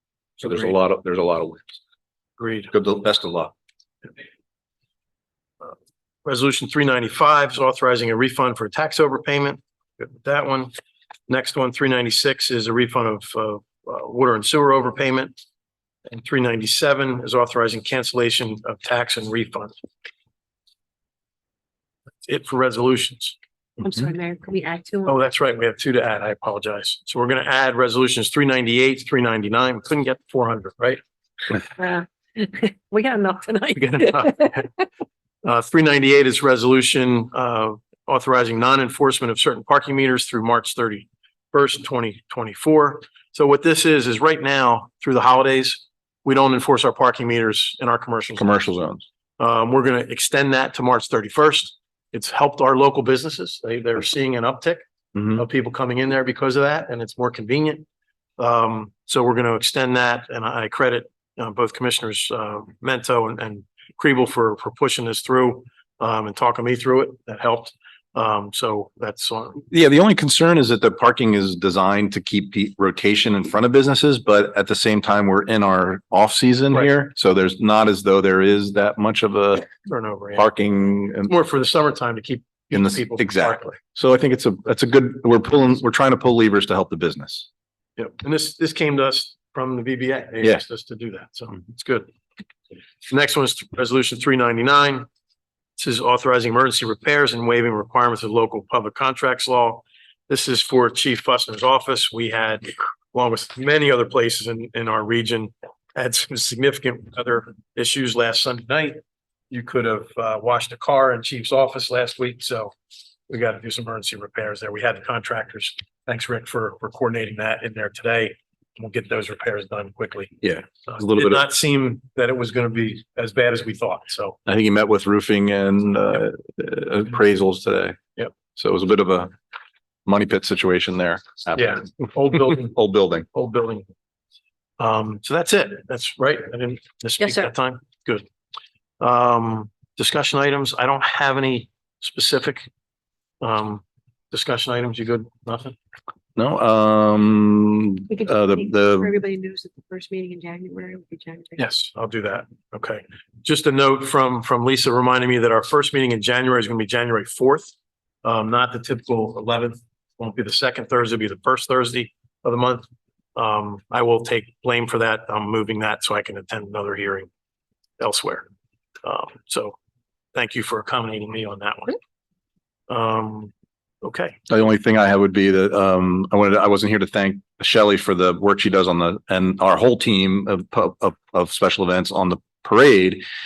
So there's a Agreed. lot of, there's a lot of wins. Agreed. Good, best of luck. Resolution three ninety-five is authorizing a refund for a tax overpayment. Good with that one. Next one, three ninety-six is a refund of, uh, uh, water and sewer overpayment. And three ninety-seven is authorizing cancellation of tax and refund. That's It for resolutions. I'm Mm-hmm. sorry, Mayor, can we add to? Mm-hmm. Oh, that's right. We have two to add. I apologize. So we're going to add resolutions three ninety-eight, three ninety-nine. We couldn't get four hundred, right? Uh, We got enough tonight. We got enough. Uh, three ninety-eight is resolution, uh, authorizing non-enforcement of certain parking meters through March thirty-first, twenty twenty-four. So what this is, is right now, through the holidays, we don't enforce our parking meters in our commercial. zones. Commercial zones. Um, we're going to extend that to March thirty-first. It's helped our local businesses. They, they're seeing an uptick Mhm. of people coming in there because of that, and it's more convenient. Um, so we're going to extend that, and I credit uh, both Commissioners uh, Mento and, and Kriebel for, for pushing this through um, and talking me through it. That helped. Um, so that's on, Yeah, the only concern is that the parking is designed to keep the rotation in front of businesses, but at the same time, we're in our off-season Right. here. So there's not as though there is that much of a turnover. yeah. parking. and- More for the summertime to keep In the- people. exactly. So I think it's a, that's a good, we're pulling, we're trying to pull levers to help the business. Yep, and this, this came to us from the VBA. They Yeah. Mm-hmm. asked us to do that, so it's good. The Next one is Resolution three ninety-nine. This is authorizing emergency repairs and waiving requirements of local public contracts law. This is for Chief Fussner's office. We had, along with many other places in, in our region, had some significant other issues last Sunday night. You could have, uh, washed a car in Chief's office last week, so we got to do some emergency repairs there. We had the contractors Thanks, Rick, for, for coordinating that in there today. We'll get those repairs done quickly. Yeah, Uh, a little bit It did of- not seem that it was going to be as bad as we thought, so. I think he met with roofing and uh, appraisals today. Yep. So it was a bit of a money pit situation there. Yeah, old building, Old building. old building. Um, so that's it. That's right. I didn't misspeak sir. that time. Good. Um, discussion items. I don't have any specific um, discussion items. You good? Nothing? No, um, We could uh, the, just- For the, everybody knows that the first meeting in January would be January. Yes, I'll do that. Okay. Just a note from, from Lisa reminding me that our first meeting in January is going to be January fourth. Um, not the typical eleventh, won't be the second Thursday, it'll be the first Thursday of the month. Um, I will take blame for that. I'm moving that so I can attend another hearing elsewhere. Um, so thank you for accommodating me on that one. Um, okay, the only thing I had would be that, um, I wanted, to- I wasn't here to thank Shelley for the work she does on the, and our whole team of, pu- of, of special events on the parade.